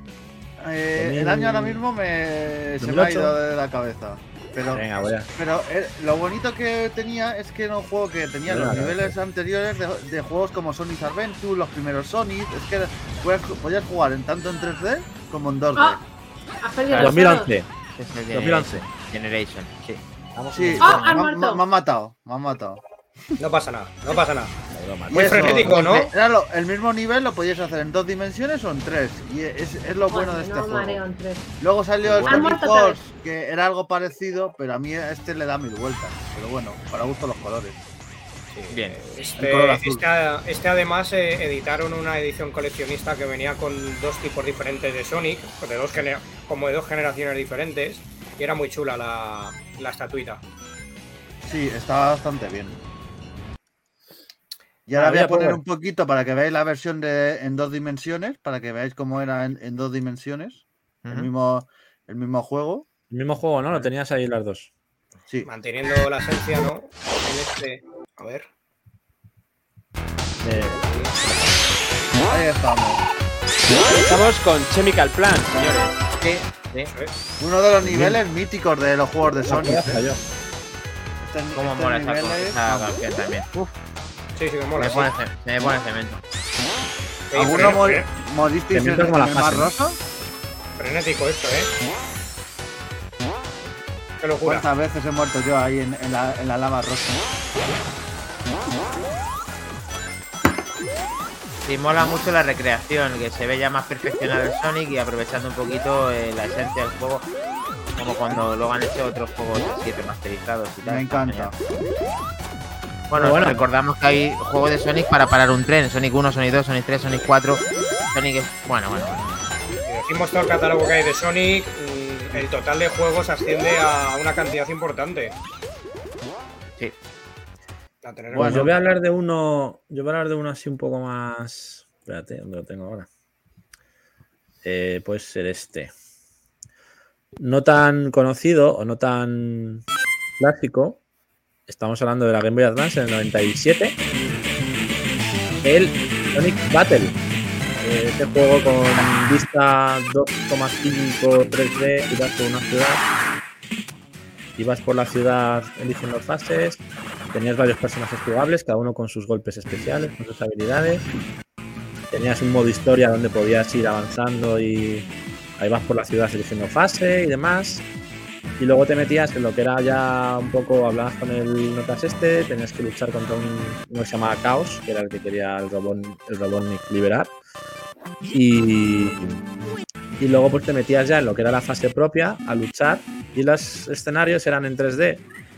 Eh, el 2000, año Eh, ahora mismo me, se me ha 2008. ido de la cabeza. Pero, Venga, voy a- pero eh, lo bonito que tenía es que era un juego que tenía los Venga, niveles anteriores de, de juegos como Sonic Adventure, los primeros Sonic. Es que era- podías, podías jugar en tanto en 3D como en 2D. Ah, has perdido Pues los 2011. Es el 2011. Generation, sí. sí, Ah, han me- muerto. me, me han matado, me han matado. No pasa nada, no pasa nada. Y Muy eso, frenético, ¿no? Era lo- el mismo nivel lo podías hacer en dos dimensiones o en tres. Y es, es lo bueno de este Pues no, juego. Mareon 3. Luego salió el Han Sonic muerto otra Force, que era algo parecido, pero a mí este le da mil vueltas. Pero bueno, para gusto los colores. Bien. El color Este, azul. este- este además eh, editaron una edición coleccionista que venía con dos tipos diferentes de Sonic, pues de dos gener- como de dos generaciones diferentes, y era muy chula la, la estatuita. Sí, estaba bastante bien. Y Ah, ahora voy Había a poner power. un poquito para que veáis la versión de en dos dimensiones, para que veáis cómo era en, en dos dimensiones. El Ujú. mismo, el mismo juego. El mismo juego, ¿no? Lo tenías ahí las dos. Sí. Manteniendo la esencia, ¿no? En este. A ver. Eh, Ahí estamos. Estamos con Chemical Plan, señores. Sí, sí. Uno de los niveles míticos de los juegos de Sonic. ¿eh? hasta yo. Este- Cómo este mola esa, nivel cosa- es- esa canción también. Uf, Sí, sí, que mola. me sí. pone, ce- me pone cemento. Sí, Pues, ¿Alguno fre- mor- moristeis en, Te miento como en la el mar fase. rosa? Frenético esto, ¿eh? Qué locura. ¿Cuántas veces he muerto yo ahí en, en la, en la lava rosa? Sí, mola mucho la recreación, que se ve ya más perfeccionado el Sonic y aprovechando un poquito eh, la esencia del juego, como cuando luego han hecho otros juegos así remasterizados y tal. Me encanta. Bueno, Bueno. recordamos que hay juegos de Sonic para parar un tren, Sonic 1, Sonic 2, Sonic 3, Sonic 4, Sonic... es- Bueno, bueno, bueno. Si decimos todo el catálogo que hay de Sonic, mm, el total de juegos asciende a una cantidad importante. Sí. A tener en Bueno, cuenta. yo voy a hablar de uno. Yo voy a hablar de uno así un poco más. Espérate, ¿dónde lo tengo ahora? Eh, puede ser este. No tan conocido o no tan clásico. Estamos hablando de la Game Boy Advance en el 97. El Sonic Battle. Eh, Este juego con vista 2,5 3D y vas por una ciudad. Ibas por la ciudad eligiendo fases. Tenías varios personajes jugables, cada uno con sus golpes especiales, con sus habilidades. Tenías un modo historia donde podías ir avanzando y ahí vas por la ciudad eligiendo fase y demás. Y luego te metías en lo que era ya un poco, hablabas con el notas este, tenías que luchar contra un, uno que se llamaba Caos, que era el que quería el robot, el Robotnik liberar. Y, y luego pues te metías ya en lo que era la fase propia a luchar y los escenarios eran en 3D,